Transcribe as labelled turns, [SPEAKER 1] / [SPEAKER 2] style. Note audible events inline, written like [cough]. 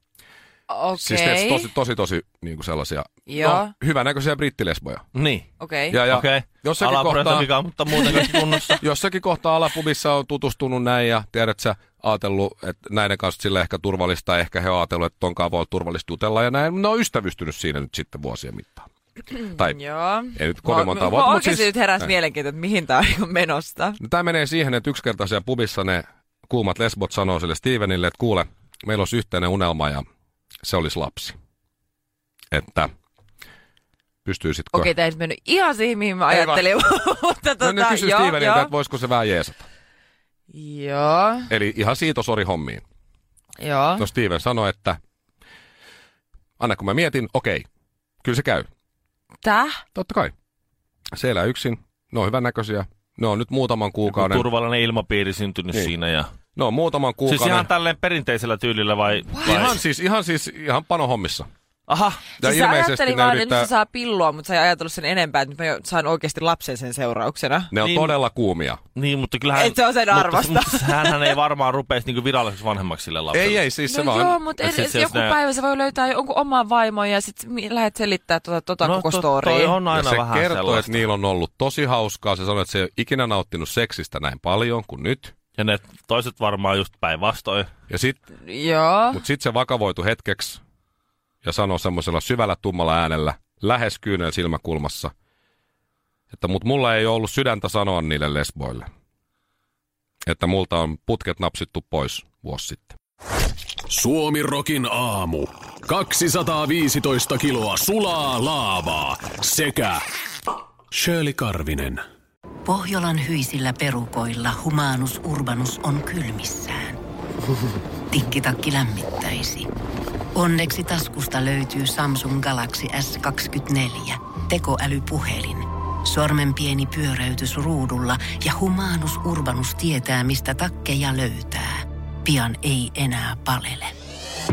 [SPEAKER 1] okay.
[SPEAKER 2] Siis ne tosi, tosi, tosi niin kuin sellaisia
[SPEAKER 1] Joo.
[SPEAKER 2] hyvänäköisiä brittilesboja.
[SPEAKER 3] Niin.
[SPEAKER 1] Okei. Okay.
[SPEAKER 2] Ja, ja
[SPEAKER 3] Okei.
[SPEAKER 2] jossakin,
[SPEAKER 3] Alapuolelta
[SPEAKER 2] kohtaa,
[SPEAKER 3] Vika, mutta
[SPEAKER 2] [laughs]
[SPEAKER 3] muuten kaikki kunnossa.
[SPEAKER 2] jossakin kohtaa alapubissa on tutustunut näin ja tiedät sä, ajatellut, että näiden kanssa on sille ehkä turvallista, ehkä he on ajatellut, että tonkaan voi olla turvallista jutella ja näin. Ne on ystävystynyt siinä nyt sitten
[SPEAKER 1] [clears throat]
[SPEAKER 2] vuosien mittaan. tai
[SPEAKER 1] Joo.
[SPEAKER 2] ei nyt kovin monta vuotta,
[SPEAKER 1] Mä
[SPEAKER 2] mut
[SPEAKER 1] oikeasti
[SPEAKER 2] siis-
[SPEAKER 1] nyt heräsi
[SPEAKER 2] Näin.
[SPEAKER 1] mielenkiinto, että mihin tää on niinku menosta.
[SPEAKER 2] No, tämä menee siihen, että yksikertaisia pubissa ne kuumat lesbot sanoo sille Stevenille, että kuule, meillä olisi yhteinen unelma ja se olisi lapsi. Että pystyisitkö...
[SPEAKER 1] Okei, okay, tämä ei nyt mennyt ihan siihen, mihin mä
[SPEAKER 2] Ei vaan.
[SPEAKER 1] ajattelin, [laughs] mutta tota,
[SPEAKER 2] no, ne kysyi
[SPEAKER 1] joo, joo.
[SPEAKER 2] Steveniltä, että voisiko se vähän jeesata.
[SPEAKER 1] Joo,
[SPEAKER 2] Eli ihan siitosori hommiin.
[SPEAKER 1] joo.
[SPEAKER 2] No Steven sanoi, että anna kun mä mietin, okei, kyllä se käy.
[SPEAKER 1] Täh?
[SPEAKER 2] Totta kai. Se elää yksin, ne on hyvännäköisiä, ne on nyt muutaman kuukauden,
[SPEAKER 3] Turvallinen ilmapiiri syntynyt
[SPEAKER 2] Niin.
[SPEAKER 3] niin. siinä. Ja...
[SPEAKER 2] ne on muutaman kuukauden.
[SPEAKER 3] Siis ihan tälleen perinteisellä tyylillä vai? vai?
[SPEAKER 2] ihan siis, ihan siis, ihan panohommissa.
[SPEAKER 3] Aha.
[SPEAKER 2] Ja
[SPEAKER 1] siis sä
[SPEAKER 2] ilmeisesti
[SPEAKER 1] ajattelin
[SPEAKER 2] ne
[SPEAKER 1] vaan, että
[SPEAKER 2] yrittää,
[SPEAKER 1] nyt se saa pilloa, mutta sä ei ajatellut sen enempää, että nyt mä jo saan oikeasti lapsen sen seurauksena.
[SPEAKER 2] ne on
[SPEAKER 3] Niin.
[SPEAKER 2] todella kuumia.
[SPEAKER 3] Niin, mutta kyllähän...
[SPEAKER 1] Et se on sen arvosta.
[SPEAKER 3] Mutta, mutta hänhän ei varmaan rupeisi niinku viralliseksi vanhemmaksi sille lapselle.
[SPEAKER 2] Ei, ei, siis se
[SPEAKER 1] no
[SPEAKER 2] vaan...
[SPEAKER 1] joo, mutta
[SPEAKER 3] Et
[SPEAKER 1] edes,
[SPEAKER 3] sit
[SPEAKER 1] edes
[SPEAKER 3] jos
[SPEAKER 1] joku
[SPEAKER 3] ne-
[SPEAKER 1] päivä sä voi löytää jonkun oman vaimon ja sit mi- lähet selittää tota, tota no, koko
[SPEAKER 3] to-
[SPEAKER 1] storia.
[SPEAKER 3] Toi on
[SPEAKER 2] ja
[SPEAKER 3] aina
[SPEAKER 2] se
[SPEAKER 3] vähän
[SPEAKER 2] kertoo,
[SPEAKER 3] sellaista.
[SPEAKER 2] että niillä on ollut tosi hauskaa. Se sanoi, että se ei ole ikinä nauttinut seksistä näin paljon kuin nyt.
[SPEAKER 3] Ja ne toiset varmaan just päinvastoin.
[SPEAKER 2] Ja sit,
[SPEAKER 1] Joo.
[SPEAKER 2] mut sit se vakavoitu hetkeksi ja sanoi semmoisella syvällä tummalla äänellä, lähes kyynel silmäkulmassa, että mut mulla ei ole ollut sydäntä sanoa niille lesboille. Että multa on putket napsittu pois vuosi sitten.
[SPEAKER 4] Suomi Rokin aamu. 215 kiloa sulaa laavaa sekä Shirley Karvinen.
[SPEAKER 5] Pohjolan hyisillä perukoilla humanus urbanus on kylmissään. Tikkitakki lämmittäisi. Onneksi taskusta löytyy Samsung Galaxy S24. Tekoälypuhelin. Sormen pieni pyöräytys ruudulla ja humanus urbanus tietää, mistä takkeja löytää. Pian ei enää palele.